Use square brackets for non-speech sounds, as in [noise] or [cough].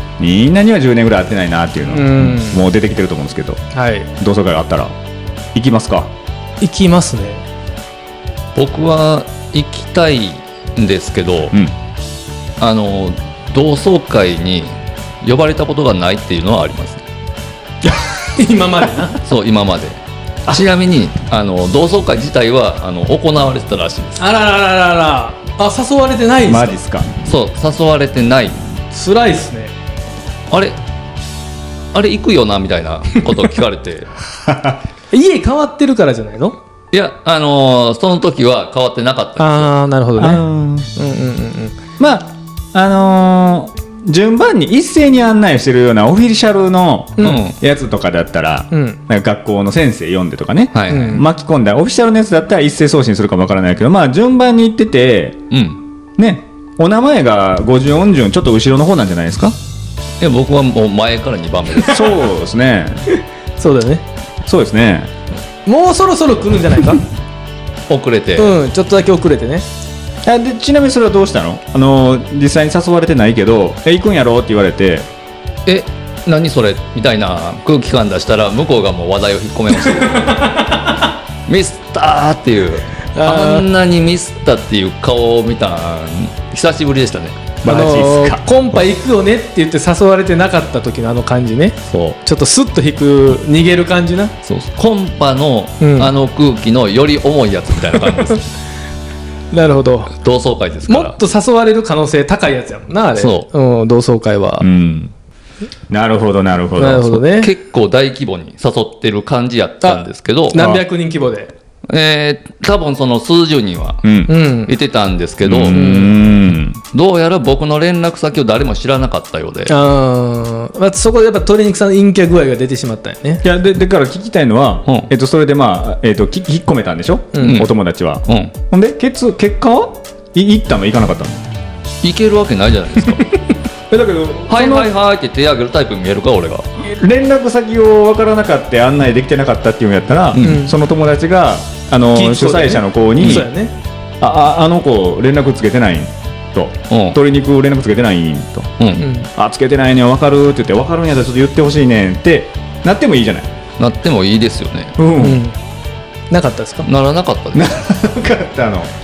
みんなには10年ぐらい会ってないなっていうの、うん。もう出てきてると思うんですけど。はい。同窓会があったら行きますか？行きますね。僕は行きたいんですけど、うん。あの同窓会に呼ばれたことがないっていうのはあります [laughs] 今までな。そう今まで。ちなみにあの同窓会自体はあの行われてたらしいです。あらららららあ誘われてないんですか？マジっすか？そう誘われてない。辛いっすね。あれあれ行くよなみたいなことを聞かれて。[laughs] 家変わってるからじゃないの？いやあのその時は変わってなかったんですよ。ああなるほどね。うんうんうんうん。まああのー順番に一斉に案内してるようなオフィシャルのうん。やつとかだったら、うん。なんか学校の先生読んでとかね、はい巻き込んだオフィシャルのやつだったら一斉送信するかもわからないけどまあ順番に行っててうん。ねお名前が50音順ちょっと後ろの方なんじゃないですか？いや僕はもう前から2番目です。[laughs] そうですね。そうだよね。そうですね。もうそろそろ来るんじゃないか？[laughs] 遅れて、うんちょっとだけ遅れてねあでちなみにそれはどうしたの？あの実際に誘われてないけど「え行くんやろ?」って言われて。え何それ？みたいな空気感出したら向こうがもう話題を引っ込めました [laughs] ミスったーっていう。あんなにミスったっていう顔を見たん久しぶりでしたね。あのーコンパ行くよねって言って誘われてなかった時のあの感じね。そう。ちょっとスッと引く逃げる感じな。そう。コンパの、うん。あの空気のより重いやつみたいな感じですなるほど。同窓会ですから。もっと誘われる可能性高いやつやもんなあれ、そう。ん、同窓会は。う、ん。なるほどなるほど。なるほどね。結構大規模に誘ってる感じやったんですけど何百人規模でえー多分その数十人はうん。うんいてたんですけど、うん。どうやら僕の連絡先を誰も知らなかったようで。あーまあ、そこでやっぱ鶏肉さんの陰キャ具合が出てしまったんよね。いやででから聞きたいのは、うん。えっと、それでまあ、えっと、き引っ込めたんでしょ、うん。お友達は、うん。ほんで結結果は？い行ったの？行かなかったの？いけるわけないじゃないですか [laughs] えだけどはいはいはいって手挙げるタイプに見えるか俺が。連絡先を分からなかった案内できてなかったっていうんやったら、ん。その友達があの、ね。催者の子にそうやね。あああの子連絡つけてないんと。うん。鶏肉連絡つけてないんと。うん、うんあつけてないねん分かるって言って分かるんやったらちょっと言ってほしいねんってなってもいいじゃない。なってもいいですよね。うん、うなん。んなかったですか？ならなかったです。[laughs] かったの、